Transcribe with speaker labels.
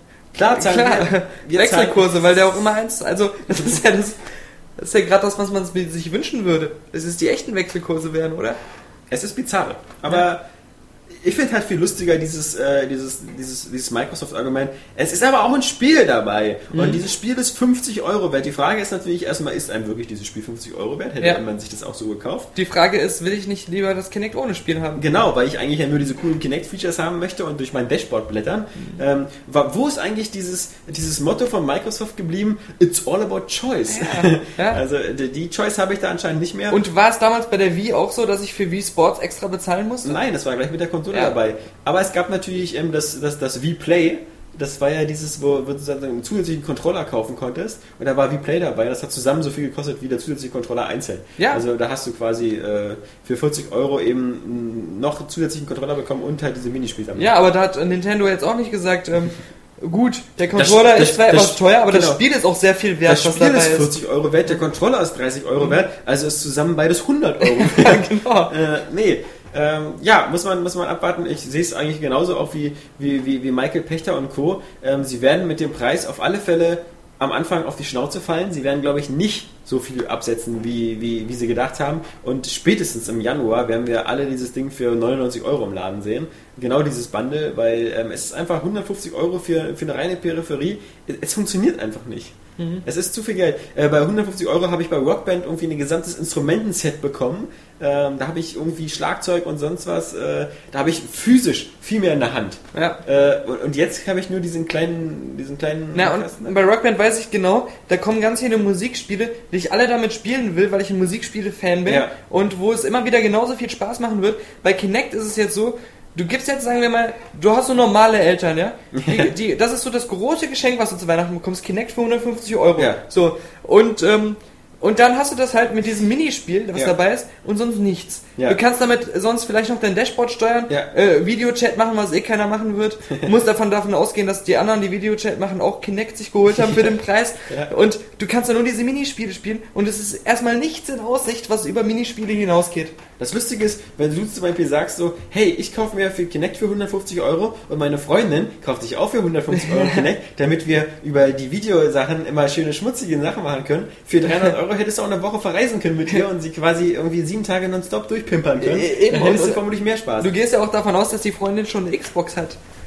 Speaker 1: Klar, zahlen
Speaker 2: Klar,
Speaker 1: wir, wir
Speaker 2: Wechselkurse, weil der auch immer eins, also das ist ja das, das ist ja gerade das, was man sich wünschen würde. Es ist die echten Wechselkurse wären, oder?
Speaker 1: Es ist bizarr, aber ich finde halt viel lustiger dieses, äh, dieses, dieses, dieses Microsoft-Argument. Es ist aber auch ein Spiel dabei
Speaker 2: Mhm.
Speaker 1: und dieses Spiel ist 50 Euro wert. Die Frage ist natürlich erstmal, ist einem wirklich dieses Spiel 50 Euro wert? Hätte
Speaker 2: Ja.
Speaker 1: man sich das auch so gekauft?
Speaker 2: Die Frage ist, will ich nicht lieber das Kinect ohne Spiel haben?
Speaker 1: Genau, weil ich eigentlich ja nur diese coolen Kinect-Features haben möchte und durch mein Dashboard blättern. Ähm, wa- wo ist eigentlich dieses, dieses Motto von Microsoft geblieben? It's all about choice.
Speaker 2: Ja.
Speaker 1: Also die, die Choice habe ich da anscheinend nicht mehr.
Speaker 2: Und war es damals bei der Wii auch so, dass ich für Wii Sports extra bezahlen musste?
Speaker 1: Nein, das war gleich mit der Konsole
Speaker 2: Ja.
Speaker 1: dabei. Aber es gab natürlich ähm, das, das, das V-Play. Das war ja dieses, wo, du sozusagen einen zusätzlichen Controller kaufen konntest. Und da war V-Play dabei. Das hat zusammen so viel gekostet wie der zusätzliche Controller einzeln.
Speaker 2: Ja.
Speaker 1: Also da hast du quasi äh, für 40 Euro eben noch einen zusätzlichen Controller bekommen und halt diese Minispiele.
Speaker 2: Ja, aber da hat Nintendo jetzt auch nicht gesagt, ähm, gut, der Controller
Speaker 1: das-
Speaker 2: ist zwar
Speaker 1: das-
Speaker 2: etwas teuer, aber das
Speaker 1: genau.
Speaker 2: Spiel ist auch sehr viel wert,
Speaker 1: Das
Speaker 2: was
Speaker 1: Spiel
Speaker 2: dabei
Speaker 1: ist
Speaker 2: ist.
Speaker 1: 40 Euro wert, der Controller ist 30 Euro wert, also ist zusammen beides 100 Euro wert.
Speaker 2: genau.
Speaker 1: äh, nee, ähm, ja, muss man, muss man abwarten. Ich sehe es eigentlich genauso auch wie, wie, wie, wie Michael Pechter und Co. Ähm, sie werden mit dem Preis auf alle Fälle am Anfang auf die Schnauze fallen. Sie werden, glaube ich, nicht so viel absetzen, wie, wie, wie sie gedacht haben. Und spätestens im Januar werden wir alle dieses Ding für 99 Euro im Laden sehen. Genau dieses Bundle, weil ähm, es ist einfach 150 Euro für, für eine reine Peripherie. Es, es funktioniert einfach nicht. Es ist zu viel Geld. Äh, bei 150 Euro habe ich bei Rockband irgendwie ein gesamtes Instrumentenset bekommen. Ähm, da habe ich irgendwie Schlagzeug und sonst was. Äh, da habe ich physisch viel mehr in der Hand.
Speaker 2: Ja.
Speaker 1: Äh, und, jetzt habe ich nur diesen kleinen, diesen kleinen.
Speaker 2: Na, und bei Rockband weiß ich genau, da kommen ganz viele Musikspiele, die ich alle damit spielen will, weil ich ein Musikspiele-Fan bin
Speaker 1: Ja.
Speaker 2: und wo es immer wieder genauso viel Spaß machen wird. Bei Kinect ist es jetzt so, du gibst jetzt, sagen wir mal, du hast so normale Eltern, ja? Die, die, das ist so das große Geschenk, was du zu Weihnachten bekommst, Kinect für 150 Euro.
Speaker 1: Ja.
Speaker 2: So, und, ähm, und dann hast du das halt mit diesem Minispiel, was
Speaker 1: Ja.
Speaker 2: dabei ist, und sonst nichts.
Speaker 1: Ja.
Speaker 2: Du kannst damit sonst vielleicht noch dein Dashboard steuern,
Speaker 1: Ja.
Speaker 2: äh, Videochat machen, was eh keiner machen wird. Du musst davon, davon ausgehen, dass die anderen, die Videochat machen, auch Kinect sich geholt haben für den Preis. Und du kannst dann nur diese Minispiele spielen und es ist erstmal nichts in Aussicht, was über Minispiele hinausgeht.
Speaker 1: Das Lustige ist, wenn du zum Beispiel sagst so, hey, ich kaufe mir für Kinect für 150 Euro und meine Freundin kauft sich auch für 150 Euro Kinect, damit wir über die Videosachen immer schöne schmutzige Sachen machen können. Für 300 Euro hättest du auch eine Woche verreisen können mit ihr und sie quasi irgendwie sieben Tage nonstop durchpimpern können.
Speaker 2: Äh, eben,
Speaker 1: Dann hättest du vermutlich mehr Spaß.
Speaker 2: Du gehst ja auch davon aus, dass die Freundin schon eine Xbox hat.